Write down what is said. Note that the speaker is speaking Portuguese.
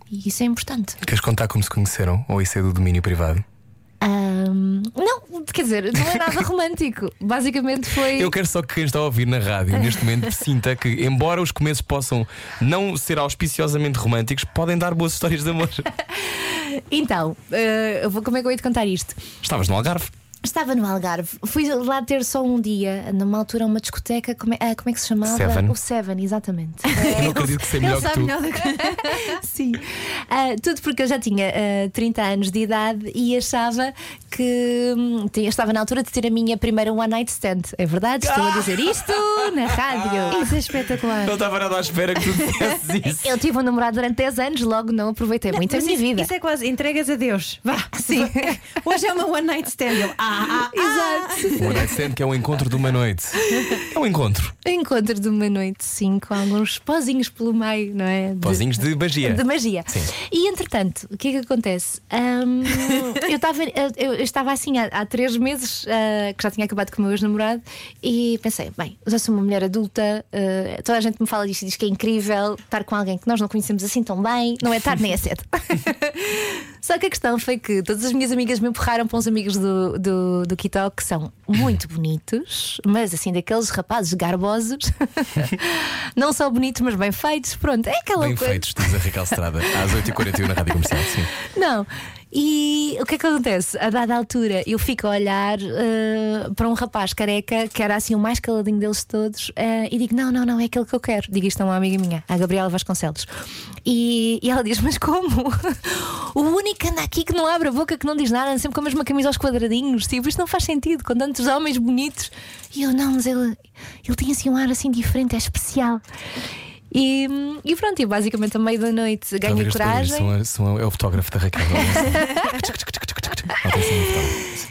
E isso é importante. Queres contar como se conheceram? Ou isso é do domínio privado? Ahm, não, quer dizer, não é nada romântico. Basicamente foi. Eu quero só que quem está a ouvir na rádio neste momento sinta que, embora os começos possam não ser auspiciosamente românticos, podem dar boas histórias de amor. Então, vou, como é que eu ia te contar isto? Estavas no Algarve. Estava no Algarve, fui lá ter só um dia, numa altura, uma discoteca, como é, ah, como é que se chamava? Seven. O Seven, exatamente. Eu não acredito que sei melhor que tu. Sim. Ah, tudo porque eu já tinha ah, 30 anos de idade e achava que hum, tinha- estava na altura de ter a minha primeira one night stand. É verdade, estou a dizer isto na rádio. Isso é espetacular. Não estava nada à espera que tu dissesse isso. Eu tive um namorado durante 10 anos, logo não aproveitei muito a minha isso, vida. Isso é quase entregas a Deus. Vá. Sim. Hoje é uma one night stand. Eu, ah, ah, Exato. One Night Stand que é um encontro de uma noite. É um encontro. Encontro de uma noite, sim, com alguns pozinhos pelo meio, não é? De- Pozinhos de magia. De magia. Sim. E entretanto, o que é que acontece? Ahm, eu, estava, eu, eu estava assim há, há três meses ah, que já tinha acabado com o meu ex-namorado e pensei: bem, eu já sou uma mulher adulta, ah, toda a gente me fala disto e diz que é incrível estar com alguém que nós não conhecemos assim tão bem, não é tarde nem é cedo. Só que a questão foi que todas as minhas amigas me empurraram para uns amigos do, do, do Quito que são muito bonitos, mas assim, daqueles rapazes garbosos, não só bonitos, mas bem feitos. Pronto, é aquela Bem coisa. feitos, diz a Raquel Estrada, às 8h41 na Rádio Comercial. Sim. Não. E o que é que acontece? A dada altura eu fico a olhar eh, para um rapaz careca que era assim o mais caladinho deles todos eh, e digo: Não, não, não, é aquele que eu quero. Digo isto a uma amiga minha, a Gabriela Vasconcelos. E, e ela diz: Mas como? o único que anda aqui que não abre a boca, que não diz nada, sempre com a mesma camisa aos quadradinhos. Tipo, isto não faz sentido com tantos homens bonitos. E eu: Não, mas ele, ele tem assim um ar assim diferente, é especial. E, e pronto, e basicamente a meio da noite ganhei barulho? coragem. São são é o fotógrafo da Raquel. é?